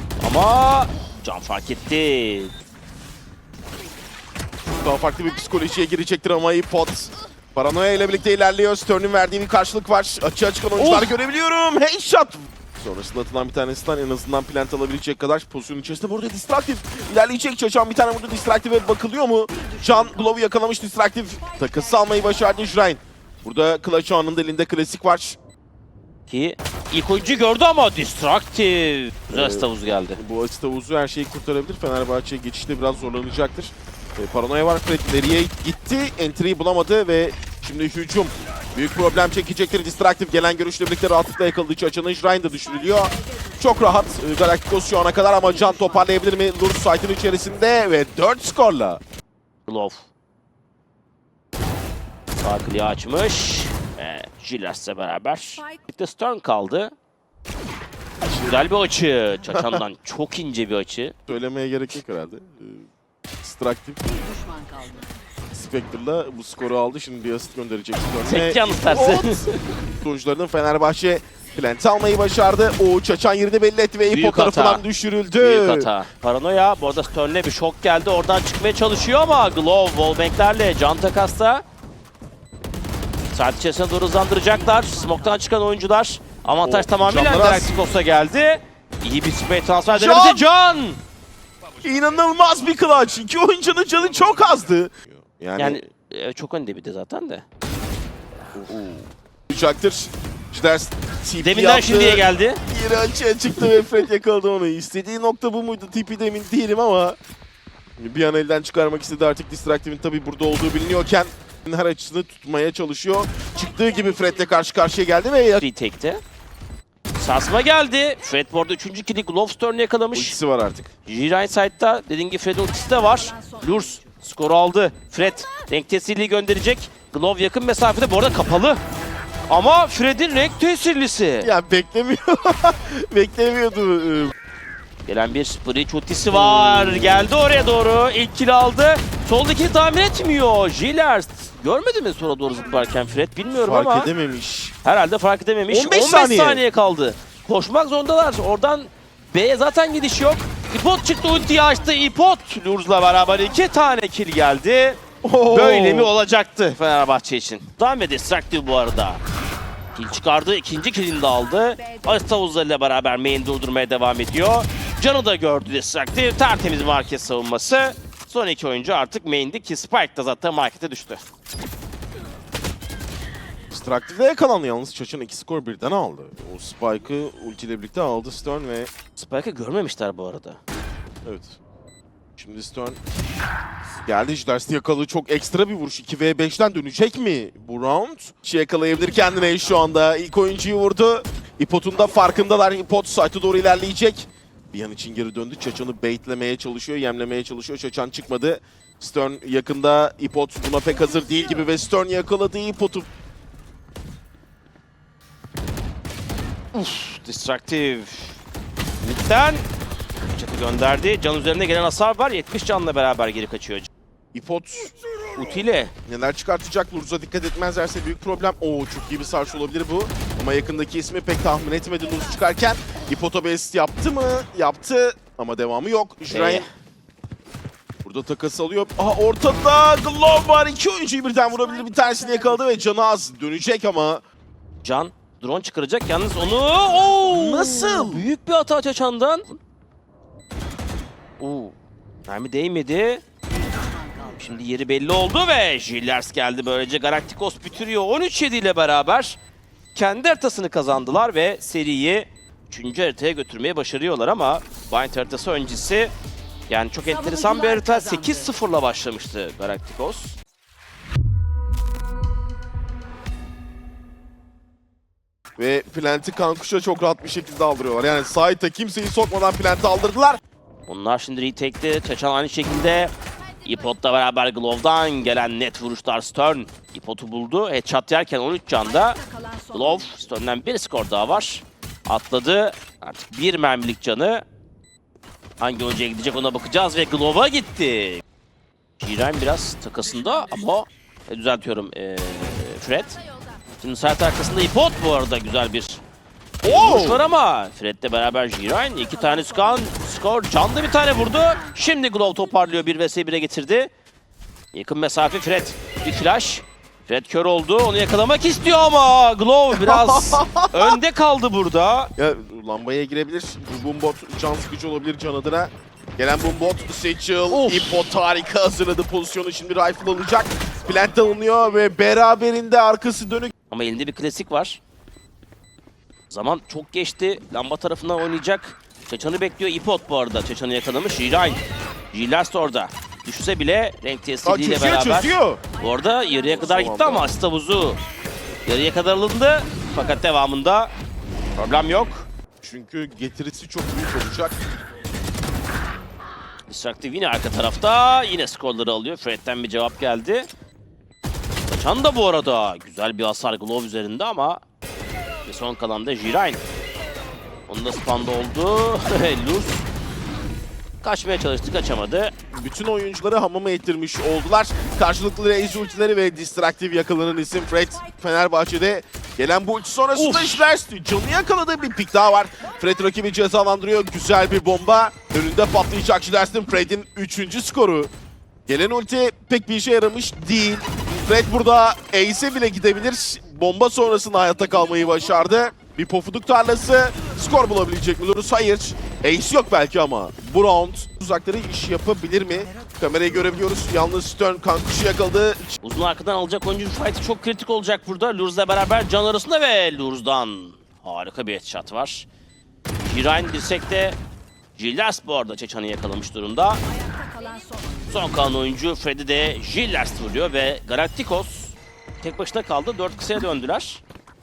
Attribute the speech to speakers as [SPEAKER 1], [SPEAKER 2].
[SPEAKER 1] Ama Can fark etti.
[SPEAKER 2] Daha farklı bir psikolojiye girecektir ama Ipot. Paranoya ile birlikte ilerliyor. Stern'in verdiği bir karşılık var. Açığa çıkan oyuncuları
[SPEAKER 1] Of!
[SPEAKER 2] görebiliyorum. Headshot! Sonrasında atılan bir tanesinden en azından plant alabilecek kadar pozisyonun içerisinde. Burada Distractive ilerleyecek. Çaçan bir tane burada Distractive'e bakılıyor mu? Can Glove'u yakalamış Distractive. Takası almayı başardı Jrain. Burada Clutch anında elinde klasik var.
[SPEAKER 1] Ki ilk oyuncu gördü ama Distractive. Güzel
[SPEAKER 2] Evet.
[SPEAKER 1] tavuz geldi.
[SPEAKER 2] Bu açıda uzu her şeyi kurtarabilir. Fenerbahçe geçişte biraz zorlanacaktır. E, paranoya var. Fred nereye gitti? Entry'yi bulamadı ve şimdi hücum. Büyük problem çekecektir. Distractive gelen görüşle birlikte rahatlıkla yakaladığı Çaçan'ın Shrine de düşürülüyor. Çok rahat e, Galacticos şu ana kadar ama Can toparlayabilir mi? Lurs site'ın içerisinde ve 4 skorla.
[SPEAKER 1] Glove. Sağ açmış. Ve Jilers'le beraber. Bir de Stern kaldı. Güzel bir açı. Çaçan'dan çok ince bir açı.
[SPEAKER 2] Söylemeye gerek yok herhalde. Ee, Straktif
[SPEAKER 3] Bir düşman kaldı.
[SPEAKER 2] Spectre'la bu skoru aldı. Şimdi bir asist gönderecek.
[SPEAKER 1] Tek yalnız tersi.
[SPEAKER 2] Sonuçlarının Fenerbahçe plant almayı başardı. O Çaçan yerini belli etti ve
[SPEAKER 1] Büyük
[SPEAKER 2] Epo
[SPEAKER 1] hata.
[SPEAKER 2] tarafından düşürüldü.
[SPEAKER 1] Büyük hata. Paranoya. Bu arada Stern'le bir şok geldi. Oradan çıkmaya çalışıyor ama Glove wallbanklerle can takasta. Saat içerisine doğru hızlandıracaklar. Smoke'tan çıkan oyuncular. Avantaj
[SPEAKER 2] O,
[SPEAKER 1] tamamıyla
[SPEAKER 2] Can Baras.
[SPEAKER 1] Galacticos'a geldi. İyi bir spray transfer denemesi. Can!
[SPEAKER 2] İnanılmaz bir clutch. İki oyuncunun canı çok azdı. Yani,
[SPEAKER 1] Yani e, çok önde bir de zaten de.
[SPEAKER 2] olacaktır. Jiders TP
[SPEAKER 1] Deminden
[SPEAKER 2] yaptı.
[SPEAKER 1] şimdiye geldi.
[SPEAKER 2] Yeri açığa çıktı ve Fred yakaladı onu. İstediği nokta bu muydu? TP'de emin değilim ama bir an elden çıkarmak istedi artık Distractive'in tabii burada olduğu biliniyorken her açısını tutmaya çalışıyor. Çıktığı gibi Fred'le karşı karşıya geldi ve
[SPEAKER 1] Retake'te. Sarsma geldi. Fred bu arada 3. kili Glove Stern'ı yakalamış.
[SPEAKER 2] ultisi var artık.
[SPEAKER 1] Jirai side'da dediğim gibi Fred'in ultisi de var. Lurs skoru aldı. Fred renk tesirliği gönderecek. Glove yakın mesafede bu arada kapalı. Ama Fred'in renk tesirlisi.
[SPEAKER 2] Ya beklemiyor. Beklemiyordu. Ee,
[SPEAKER 1] Gelen bir Breach ultisi var. Geldi oraya doğru. İlk kill aldı. Soldakini tahmin etmiyor. Jilers. Görmedi mi sola doğru zıplarken Fred bilmiyorum
[SPEAKER 2] Fark
[SPEAKER 1] ama.
[SPEAKER 2] edememiş.
[SPEAKER 1] Herhalde fark edememiş.
[SPEAKER 2] 15
[SPEAKER 1] 15,
[SPEAKER 2] saniye.
[SPEAKER 1] saniye. kaldı. Koşmak zorundalar. Oradan B'ye zaten gidiş yok. İpot çıktı ultiyi açtı. İpot Lurz'la beraber iki tane kill geldi.
[SPEAKER 2] Oo.
[SPEAKER 1] Böyle mi olacaktı Fenerbahçe için? Devam ve Destructive bu arada. Kill çıkardı. ikinci killini de aldı. Astavuzlar ile beraber main durdurmaya devam ediyor. Canı da gördü Destructive. Tertemiz market savunması. Son iki oyuncu artık main'di ki Spike da zaten markete düştü.
[SPEAKER 2] Distractive'de yakalandı yalnız. Çaçan iki skor birden aldı. O Spike'ı ultiyle birlikte aldı Stern ve
[SPEAKER 1] Spike'ı görmemişler bu arada.
[SPEAKER 2] Evet. Şimdi Stern geldi. Jiders yakaladı. Çok ekstra bir vuruş. 2v5'ten dönecek mi bu round? Şey yakalayabilir kendine şu anda. İlk oyuncuyu vurdu. İpot'un da farkındalar. İpot site'e doğru ilerleyecek. Bir an için geri döndü. Çaçan'ı baitlemeye çalışıyor, yemlemeye çalışıyor. Çaçan çıkmadı. Stern yakında. İpot buna pek hazır değil gibi ve Stern yakaladı İpot'u.
[SPEAKER 1] Destructive. Mid'den çatı gönderdi. Can üzerine gelen hasar var. 70 canla beraber geri kaçıyor.
[SPEAKER 2] İpot
[SPEAKER 1] Utiyle.
[SPEAKER 2] Neler çıkartacak? Lurza dikkat etmezlerse büyük problem. Oo çok iyi bir sarş olabilir bu. Ama yakındaki ismi pek tahmin etmedi Lurz çıkarken. Hipotobest yaptı mı? Yaptı. Ama devamı yok. Jrain
[SPEAKER 1] Ee,
[SPEAKER 2] burada takas alıyor. Aha ortada Glove var. İki oyuncuyu birden vurabilir. Bir tanesini yakaladı ve canı az. Dönecek ama.
[SPEAKER 1] Can drone çıkaracak yalnız onu. Oo!
[SPEAKER 2] Nasıl?
[SPEAKER 1] Büyük bir hata Çaçan'dan. Oo. Mermi değmedi. Şimdi yeri belli oldu ve Jillers geldi böylece Galacticos bitiriyor 13-7 ile beraber. Kendi haritasını kazandılar ve seriyi 3. haritaya götürmeye başarıyorlar ama Bind haritası öncesi yani çok enteresan bir harita
[SPEAKER 3] kazandı.
[SPEAKER 1] 8-0'la başlamıştı Galacticos.
[SPEAKER 2] Ve Plant'i Kankuş'a çok rahat bir şekilde aldırıyorlar. Yani site'a kimseyi sokmadan Plant'i aldırdılar.
[SPEAKER 1] Onlar şimdi retake'de. Çaçan aynı şekilde. Ipot'la beraber Glove'dan gelen net vuruşlar Stern. Ipot'u buldu. Headshot yerken 13 canda. Glove Stern'den bir skor daha var. Atladı. Artık bir mermilik canı. Hangi oyuncuya gidecek ona bakacağız ve Glove'a gitti. Jiren biraz takasında ama e, düzeltiyorum ee, Fred. Şimdi sert arkasında Ipot bu arada güzel bir vuruş var ama Fred'le beraber Jiren iki tane skan, skor. Can da bir tane vurdu. Şimdi Glove toparlıyor 1 vs 1'e getirdi. Yakın mesafe Fred. Bir flash. Fred kör oldu. Onu yakalamak istiyor ama Glove biraz önde kaldı burada.
[SPEAKER 2] Ya lambaya girebilir. Bu Boombot can sıkıcı olabilir can adına. Gelen Boombot,
[SPEAKER 1] Of.
[SPEAKER 2] Ipot harika hazırladı pozisyonu. Şimdi rifle alacak. Plant alınıyor ve beraberinde arkası dönük.
[SPEAKER 1] Ama elinde bir klasik var. Zaman çok geçti. Lamba tarafından oynayacak. Çaçan'ı bekliyor. İpot bu arada. Çaçan'ı yakalamış. Jirain. Jilers de orada. Düşse bile renk
[SPEAKER 2] çözüyor
[SPEAKER 1] beraber.
[SPEAKER 2] çözüyor.
[SPEAKER 1] Bu arada yarıya kadar gitti ama asist havuzu yarıya kadar alındı. Fakat devamında problem yok.
[SPEAKER 2] Çünkü getirisi çok büyük olacak.
[SPEAKER 1] Destructive yine arka tarafta. Yine skorları alıyor. Fred'den bir cevap geldi. Çaçan da bu arada güzel bir hasar Glove üzerinde ama ve son kalan da Jirain. Onun da spanda oldu. Luz kaçmaya çalıştı kaçamadı.
[SPEAKER 2] Bütün oyuncuları hamama ettirmiş oldular. Karşılıklı Raze ultileri ve Distractive yakalanan isim Fred Fenerbahçe'de gelen bu ulti sonrasında
[SPEAKER 1] Of.
[SPEAKER 2] Schlers canı yakaladığı bir pik daha var. Fred rakibi cezalandırıyor. Güzel bir bomba. Önünde patlayacak Schlers'in Fred'in 3. skoru. Gelen ulti pek bir işe yaramış değil. Fred burada Ace'e bile gidebilir. Bomba sonrasında hayatta kalmayı başardı. Bir pofuduk tarlası. Skor bulabilecek mi Lurus? Hayır. Ace yok belki ama. Bu round uzakları iş yapabilir mi? Kamerayı görebiliyoruz. Yalnız Stern kankuşu yakaladı.
[SPEAKER 1] Uzun arkadan alacak oyuncu fight'ı çok kritik olacak burada. Lurz'la beraber can arasında ve Lurz'dan harika bir headshot var. Jirain dirsekte Gilles bu arada Çeçan'ı yakalamış durumda.
[SPEAKER 3] Son.
[SPEAKER 1] Kalan oyuncu Freddy de Gilles vuruyor ve Galacticos tek başına kaldı. Dört kısaya döndüler.